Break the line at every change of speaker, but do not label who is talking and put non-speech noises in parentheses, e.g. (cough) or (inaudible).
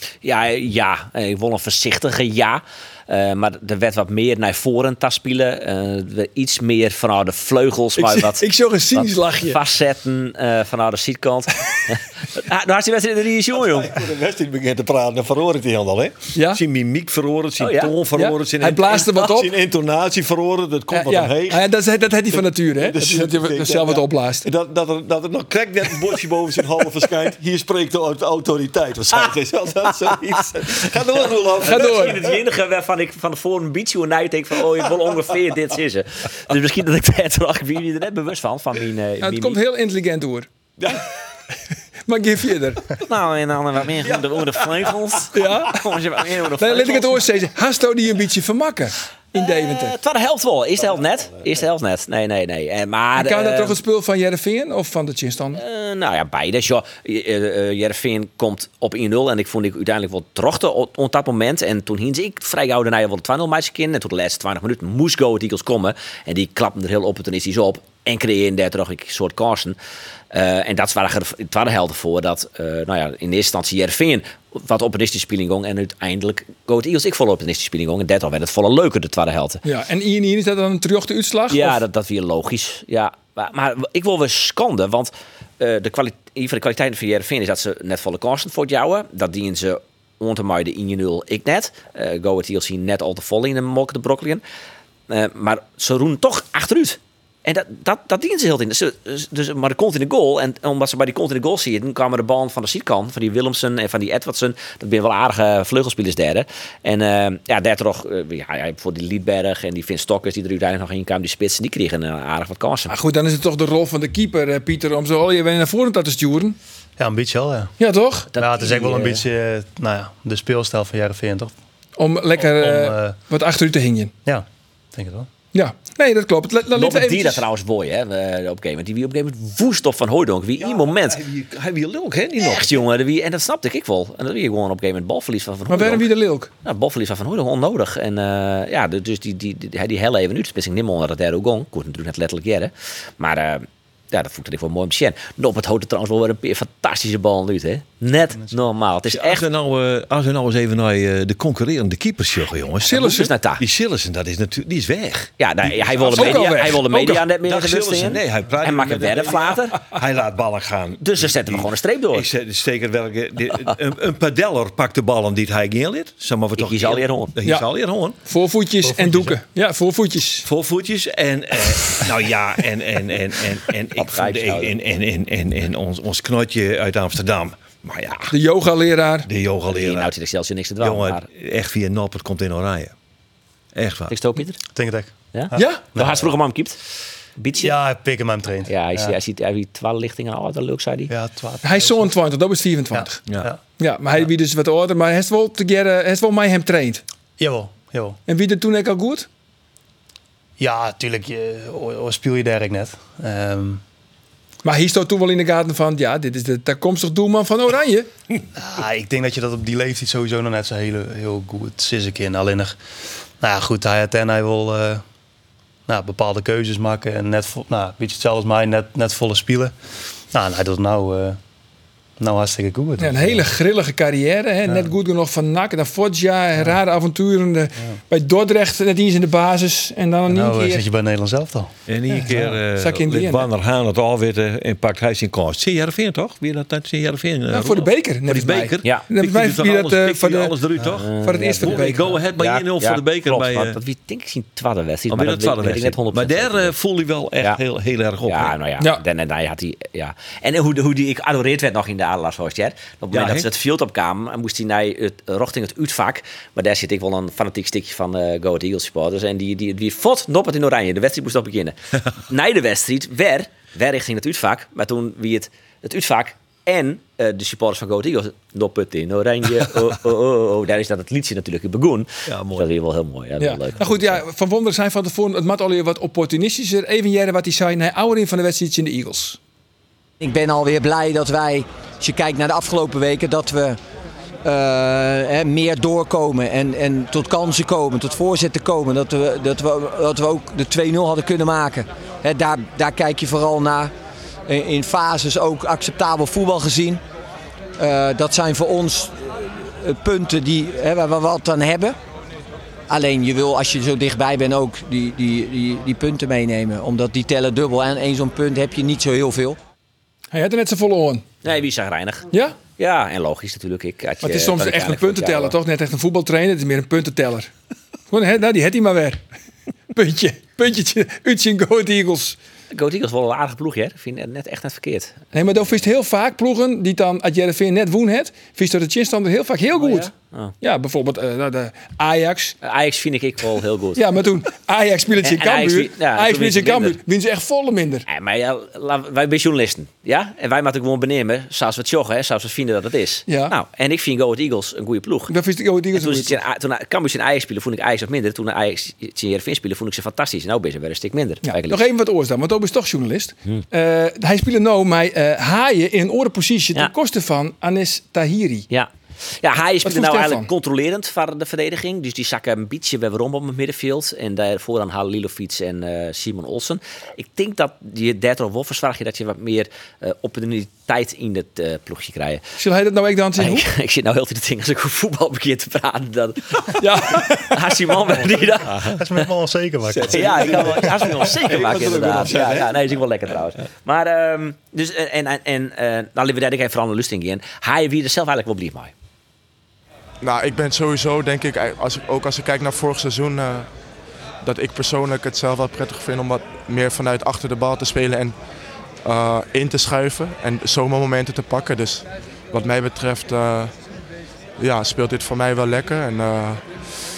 Ja, ja. Eh, Ik wil een voorzichtige ja. Eh, maar er werd wat meer naar voren te spelen. Eh, we iets meer vanuit de vleugels. Maar wat,
ik zag een cynisch
wat
lachje.
Vastzetten eh, vanuit de
(laughs)
zijkant. ah, nou had je wedstrijd in de jongen, jong.
De wedstrijd begint te praten, dan verhoor ik die hand al. Hè?
Ja.
Zijn mimiek verhoord, zijn
Oh, ja.
toon verhoord.
Ja.
Zijn
Hij blaast er
Ah,
wat op.
Zijn intonatie verhoord, dat komt
Ja,
Oh, wat
ja.
omheen.
Ah, ja, dat, is- dat had hij van nature, hè? Dat
Dus
hij dat hij
ik denk,
zelf wat
ja,
opblaast.
Dat, dat, er, dat er nog krek net een bordje boven zijn handen verschijnt. Hier spreekt de au- autoriteit
Ah.
waarschijnlijk. Is dat
(laughs)
zoiets? Ga door, Roelof.
Ga door.
Misschien het enige waarvan ik van tevoren een beetje naar denk van, oh, ik wil ongeveer dit zitten. Dus misschien dat ik daar toch, ik ben je er net bewust van, van mijn, eh,
Ja, het
mimiek.
komt heel intelligent door. (laughs) maar geef verder.
Nou, en dan wat meer om de, om de (laughs) vleugels.
Ja?
Kom je wat meer om de
Nee,
vleugels. Eh,
laat ik het oor steeds. Hasto die een beetje vermakken in Deventer.
Het was de helft wel. Eerste helft net. Eerste helft net. Nee, nee, nee. Eh, maar,
kan dat
eh,
toch een spul van Jereveen of van de Chinstander?
eh, nou ja, beide. Ja, eh, Jervin komt op 1-0 en ik vond ik uiteindelijk wel trochten op, op dat moment. En toen hing ze ik vrij gauw daarna wel de 2-0 match in. En tot de laatste 20 minuten moest Go Ahead Eagles komen. En die klapten er heel opportunistisch op en creëerden daar toch een soort kansen. Eh, en dat waren er- het waren helden voor dat, eh, nou ja, in eerste instantie Jervin wat opportunistisch speling ging. En uiteindelijk Go Ahead Eagles ik volle opportunistisch speling ging. En dat werd het volle leuker de tweede helft.
Ja, en Ian Ian, is dat dan een terjochte uitslag?
Ja,
Of-
dat, dat weer logisch. Ja. Maar, maar ik wil weer schande, want eh, de kwali- een van de kwaliteiten van Jervin is dat ze net volle kansen voor het jouwen. Dat dienen ze onder mij de 1-0 ik net. Eh Go Ahead Eagles zien net al te vol in de mokken de broccoliën. Eh, maar ze roen toch achteruit. En dat, dat, dat dienen ze heel in. Ze- Dus, maar de kont in de goal. En omdat ze bij die kont in de goal zitten, kwamen de bal van de zijkant. Van die Willemsen en van die Edwardsen. Dat zijn wel aardige vleugelspelers derde. En eh, ja, daar toch eh, ja, ja, voor die Liedberg en die Vin Stokkers die er uiteindelijk nog in kwamen. Die spitsen, die kregen eh, aardig wat kansen.
Maar goed, dan is het toch de rol van de keeper, eh, Pieter, om zo al je weer naar voren te sturen.
Ja, een beetje al, ja.
Ja, toch?
nou, het is echt wel een
die, eh,
beetje eh, nou ja, de speelstijl van Jareveen, toch?
Om lekker
Om,
eh,
eh,
wat achteruit te hingen.
ja, ik denk het wel.
Ja, nee, dat klopt. La- la- laten we
Nog een dier
eventjes-
dat trouwens mooi, hè? eh, Op een gegeven moment. Die wie op een gegeven moment woest op van Hooydonk. Wie in moment.
Hij wil ook, hè? Die nog.
Echt, jongen. Wie, en dat snapte ik wel. En dat wie gewoon op een gegeven moment balverlies van Van
Maar waarom
Hooijdonk.
wie de Lilk?
Nou, Boffel is van hoe onnodig. En eh, ja, de- dus die, die, die, die, die hele even nu, beslissing nimmer onder het derde gong. Ik hoor het natuurlijk net letterlijk jaren. Maar eh, ja, dat voelt ik wel mooi om te zien. Nou, Op het houten trouwens wel weer een paar fantastische bal nu, hè? Net normaal. Het is
Als
echt
we, nou, eh, als we nou eens even naar eh, de concurrerende keepers joggen, jongens.
Sillessen? Dus naar daar.
Die Sillessen, dat is natuurlijk, die is weg.
ja, nou, hij wilde
ook al
media,
weg.
hij wilde
Ook
media
al-
net meer
Dag
in de rust
Sillessen.
in.
Nee, hij praat
En
niet
maakt
met
het werf
de-
later.
(laughs) Hij laat ballen gaan.
Dus dan zetten we
Die-
gewoon een streep door.
Ik zet- steek er wel een- die- een, een padeller pakt de ballen die hij geen lid. Zeg maar, we toch
kies alweer
(laughs)
hoorn.
Ik
Ja.
kies alweer hoorn.
Voorvoetjes, en doeken. Ja, voorvoetjes.
Voorvoetjes en eh, (laughs) nou ja, en, en, en, en, en, ik vond, en,
Rijkshouden.
en, en, en, en ons, ons knotje uit Amsterdam. Maar ja,
De yoga-leraar.
de
Hier houdt
yoga-leraar.
hij zichzelf niks te dwalen. Maar,
eh, Jongen, echt via Nop, het komt in oranje. Echt waar.
ik stoop Pieter.
Ik denk het echt.
Ja? Nou,
Ja?
hij is vroeger maar kiept. Bietje. Ja.
Ja, pik hem hem traint.
hij ziet, hij ziet, hij ziet twaalf lichtingen. Oh, dat leuk, zei hij.
Ja, twaalf.
Hij is zo'n 20, dat is
Ja.
24.
Ja.
Ja.
Ja, maar hij wie dus wat ouder, maar hij is wel te geren- hij is wel mij hem traind.
Jawel, jawel.
En wie er toen ook al goed?
Ja, tuurlijk, je, o- o- speel je daar ik net. Ehm,
Maar hier stond toen wel in de gaten van, ja, dit is de toekomstig doelman van Oranje.
ah, ik denk dat je dat op die leeftijd sowieso nog net zo heel, heel goed zit in. Alleen nog, nou ja, goed, hij had en hij wil eh, nou, bepaalde keuzes maken. En net, vo- nou, een beetje hetzelfde als mij, net, net volle spelen. Nou, en hij doet nou eh, Nou, hartstikke goed.
Ja, een hele grillige carrière. Hè? Net goed genoeg van NAC naar Foggia. Rare avonturen. de- Bij Dordrecht net eens in de basis. En dan een
Nou, eh,
keer.
zit je bij Nederland zelf al.
En hier keer
Zak in
eh
die
liet
in.
Wanner Haan het alwitten en pakt hij zijn kans. CRV toch? Wie dat dan CRV?
Nou, voor de beker, net
eh, Voor die
als mij.
beker?
Ja.
Pikt
Net als
hij
mij
dus
wie
dan
dat,
alles,
eh,
pikt
voor
hij
de-
alles eruit toch?
Voor het eerst van de
Go-
beker.
Go ahead bij 1-0 voor de beker.
klopt,
bij,
maar
eh,
dat wie denk ik zien twaalfde wedstrijd,
alweer
maar
dat
dat weet,
twaalfde
weet ik net 100%.
wedstrijd. Maar daar eh, voel hij wel echt
Ja.
heel, heel erg op.
Ja,
hè?
nou ja.
Ja.
Dan, dan, dan had hij, ja. En hoe, hoe die ik adoreerd werd nog in de Adelaarshorst. hè. Op het moment
Ja,
dat
hè?
ze het veld opkwamen, moest hij naar het, rochting het uitvak. Maar daar zit ik wel een fanatiek stikje van eh Go Ahead Eagles supporters. En die, die, die fot noppert in oranje. De wedstrijd moest nog
(laughs)
beginnen. Na de wedstrijd, weer, weer richting het uitvak. Maar toen wie het, het uitvak en eh, de supporters van Go Ahead Eagles. Noppert
(laughs)
in oranje, oh, oh, oh, oh. Daar is dat het liedje natuurlijk in begoen.
mooi.
Dus Dat is wel heel mooi. Ja,
Ja.
Wel leuk.
Nou goed, ja, Van Wonder zijn van tevoren, het mat alweer wat opportunistischer. Even jaren wat hij zei, nee, ouder in van de wedstrijd in de Eagles.
Ik ben alweer blij dat wij, als je kijkt naar de afgelopen weken, dat we eh, hè, meer doorkomen en, en tot kansen komen, tot voorzetten komen. Dat we, dat we, dat we ook de 2-0 hadden kunnen maken. Hè, daar, daar kijk je vooral naar. In, in fases ook acceptabel voetbal gezien. Eh, dat zijn voor ons eh, punten die, hè, waar we wat aan hebben. Alleen je wil als je zo dichtbij bent ook die, die, die, die punten meenemen. Omdat die tellen dubbel en één zo'n punt heb je niet zo heel veel.
Hij had er net zo volle oren.
Nee, wie zag reinig?
Ja?
Ja, en logisch natuurlijk. Ik, had je-
Maar het is soms
dat ik
echt een
eigenlijk vond, ja,
puntenteller, toch? Net echt een voetbaltrainer, het is meer een
(laughs)
puntenteller. Gewoon, hè, nou, die had hij maar weer. Puntje, puntje, Utsin Go Ahead Eagles.
Go Ahead Eagles wel een aardige ploeg, hè? Ik vind het net echt net verkeerd.
Nee, maar dan vist heel vaak ploegen die dan uit Jereveen net woen het, vist door de chinstander heel vaak heel goed.
ja? Oh.
bijvoorbeeld eh, nou, de Ajax.
Eh, Ajax vind ik ik wel heel goed.
Ja, maar toen Ajax speelde in
(laughs) En- en Ajax
Cambuur,
wie- ja,
Ajax speelde
toen
in
wint ze
Cambuur,
minder.
wint ze echt volle minder.
Eh, maar ja, laat- wij zijn journalisten, ja? En wij moeten gewoon benemen, zoals we het joggen, hè, zoals we vinden dat het is.
Ja.
Nou, en ik vind Go Ahead Eagles een goede ploeg.
Dat vist Go Ahead
En
Eagles
toen,
een
ze
goeie
tegen- toen Cambuur in Ajax spelen, vond ik Ajax wat minder. Toen Ajax in Heerenveen spelen, vond ik ze fantastisch. Nou ben ze weer een stuk minder.
Ja,
eigenlijk. Hm.
nog even wat oors dan, want Tobi is toch journalist. Eh, hij speelde nou mij eh haaien in een orenpositie
Ja.
ten koste van Anis Tahiri.
Ja. Ja,
vond
Haaien speelde nou
je
eigenlijk controlerend voor de verdediging. Dus die zakken een beetje weer rond op het middenveld. En daarvoor dan halen Lilovic en eh, Simon Olsen. Ik denk dat je Dertro Wolfers vraag je dat je wat meer eh opportuniteit in het eh, ploegje krijgt.
Zal hij dat nou ook dan zien?
Ik, (laughs) ik zit nou heel de tijd te denken als ik over voetbal begin te praten. Dan (laughs) Ah,
Ja,
haast die man bij die dan.
Dat is me wel onzeker, maar
Ja, ik kan wel, haast die man zeker maken inderdaad. Ja, ja, nee, is ook wel lekker trouwens. Maar, ehm, dus, eh, en, en, en eh nou, laten we daar even vooral een lust in gaan. Haaien wie er zelf eigenlijk wel blij mee.
Nou, ik ben sowieso, denk ik, als, ik- ook als ik kijk naar vorig seizoen, eh, dat ik persoonlijk het zelf wel prettig vind om wat meer vanuit achter de bal te spelen en eh, in te schuiven en zomermomenten te pakken. Dus wat mij betreft eh, ja, speelt dit voor mij wel lekker. En, eh,